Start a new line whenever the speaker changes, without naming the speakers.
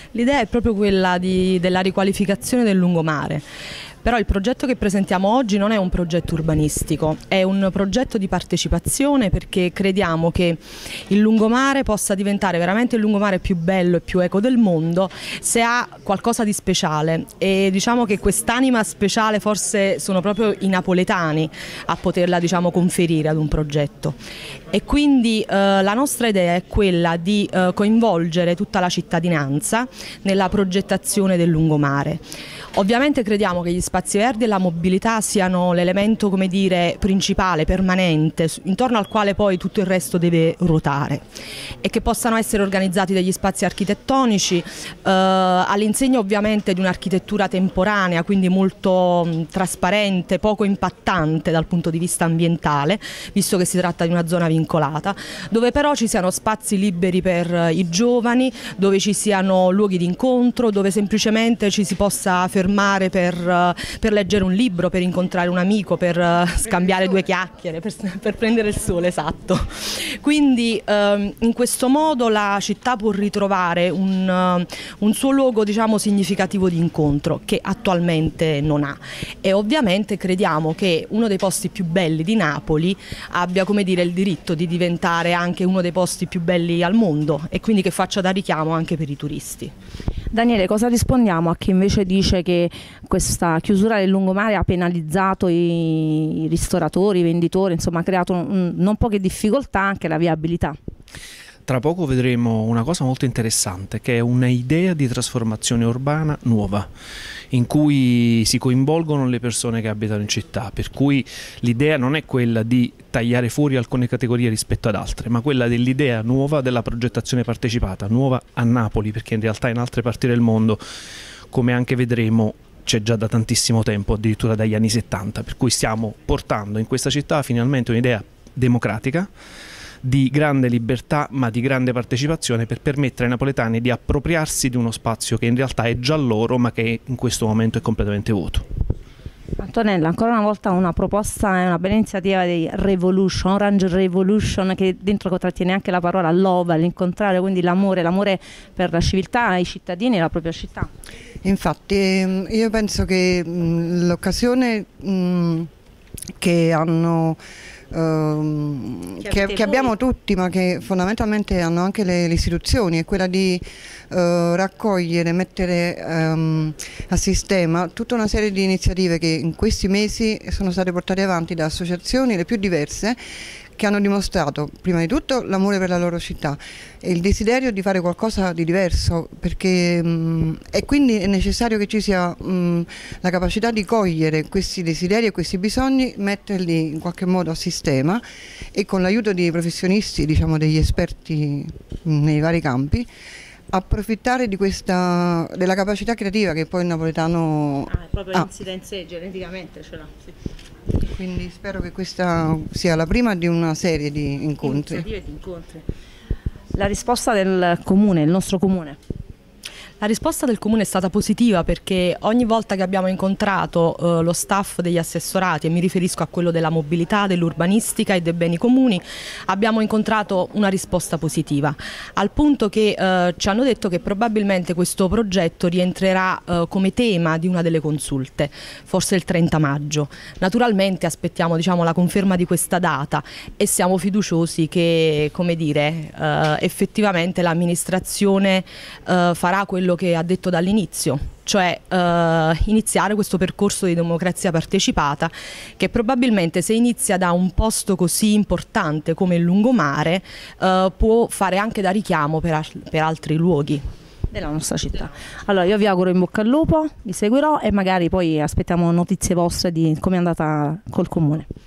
L'idea è proprio quella di, della riqualificazione del lungomare. Però il progetto che presentiamo oggi non è un progetto urbanistico, è un progetto di partecipazione perché crediamo che il lungomare possa diventare veramente il lungomare più bello e più eco del mondo se ha qualcosa di speciale e diciamo che quest'anima speciale forse sono proprio i napoletani a poterla diciamo, conferire ad un progetto e quindi eh, la nostra idea è quella di eh, coinvolgere tutta la cittadinanza nella progettazione del lungomare. Ovviamente crediamo che gli spazi verdi e la mobilità siano l'elemento come dire, principale, permanente, intorno al quale poi tutto il resto deve ruotare e che possano essere organizzati degli spazi architettonici eh, all'insegna ovviamente di un'architettura temporanea, quindi molto mh, trasparente, poco impattante dal punto di vista ambientale, visto che si tratta di una zona vincolata, dove però ci siano spazi liberi per i giovani, dove ci siano luoghi di incontro, dove semplicemente ci si possa fermare fermare per, eh, per, leggere un libro, per incontrare un amico, per uh, scambiare due chiacchiere, per, per, prendere il sole, esatto. Quindi um, in questo modo la città può ritrovare un, uh, un suo luogo diciamo, significativo di incontro che attualmente non ha e ovviamente crediamo che uno dei posti più belli di Napoli abbia come dire, il diritto di diventare anche uno dei posti più belli al mondo e quindi che faccia da richiamo anche per i turisti.
Daniele, cosa rispondiamo a chi invece dice che questa chiusura del lungomare ha penalizzato i ristoratori, i venditori, insomma ha creato non poche difficoltà anche la viabilità?
Tra poco vedremo una cosa molto interessante che è un'idea di trasformazione urbana nuova in cui si coinvolgono le persone che abitano in città, per cui l'idea non è quella di tagliare fuori alcune categorie rispetto ad altre, ma quella dell'idea nuova della progettazione partecipata, nuova a Napoli, perché in realtà in altre parti del mondo, come anche vedremo, c'è già da tantissimo tempo, addirittura dagli anni 70, per cui stiamo portando in questa città finalmente un'idea democratica di grande libertà ma di grande partecipazione per permettere ai napoletani di appropriarsi di uno spazio che in realtà è già loro ma che in questo momento è completamente vuoto.
Antonella, ancora una volta una proposta e una bella iniziativa di Revolution, Orange Revolution, che dentro trattiene anche la parola love, l'incontrare, quindi l'amore, l'amore per la civiltà, i cittadini e la propria città.
Infatti ehm, io penso che l'occasione che hanno ehm, che, che, abbiamo tutti ma che fondamentalmente hanno anche le, le istituzioni è quella di eh, raccogliere, mettere ehm, a sistema tutta una serie di iniziative che in questi mesi sono state portate avanti da associazioni le più diverse che hanno dimostrato prima di tutto l'amore per la loro città e il desiderio di fare qualcosa di diverso perché, mh, e quindi è necessario che ci sia mh, la capacità di cogliere questi desideri e questi bisogni, metterli in qualche modo a sistema e con l'aiuto di professionisti, diciamo degli esperti nei vari campi approfittare di questa, della capacità creativa che poi il napoletano
ah, è proprio ha. l'incidenza geneticamente ce l'ha sì.
Quindi spero che questa sia la prima di una serie di incontri.
di incontri. La risposta del comune, il nostro comune.
La risposta del comune è stata positiva perché ogni volta che abbiamo incontrato eh, lo staff degli assessorati, e mi riferisco a quello della mobilità, dell'urbanistica e dei beni comuni, abbiamo incontrato una risposta positiva, al punto che eh, ci hanno detto che probabilmente questo progetto rientrerà eh, come tema di una delle consulte, forse il 30 maggio. Naturalmente aspettiamo diciamo, la conferma di questa data e siamo fiduciosi che come dire, eh, effettivamente l'amministrazione eh, farà quello quello che ha detto dall'inizio, cioè eh, iniziare questo percorso di democrazia partecipata che probabilmente se inizia da un posto così importante come il lungomare eh, può fare anche da richiamo per, per altri luoghi
della nostra città. Allora io vi auguro in bocca al lupo, vi seguirò e magari poi aspettiamo notizie vostre di come è andata col comune.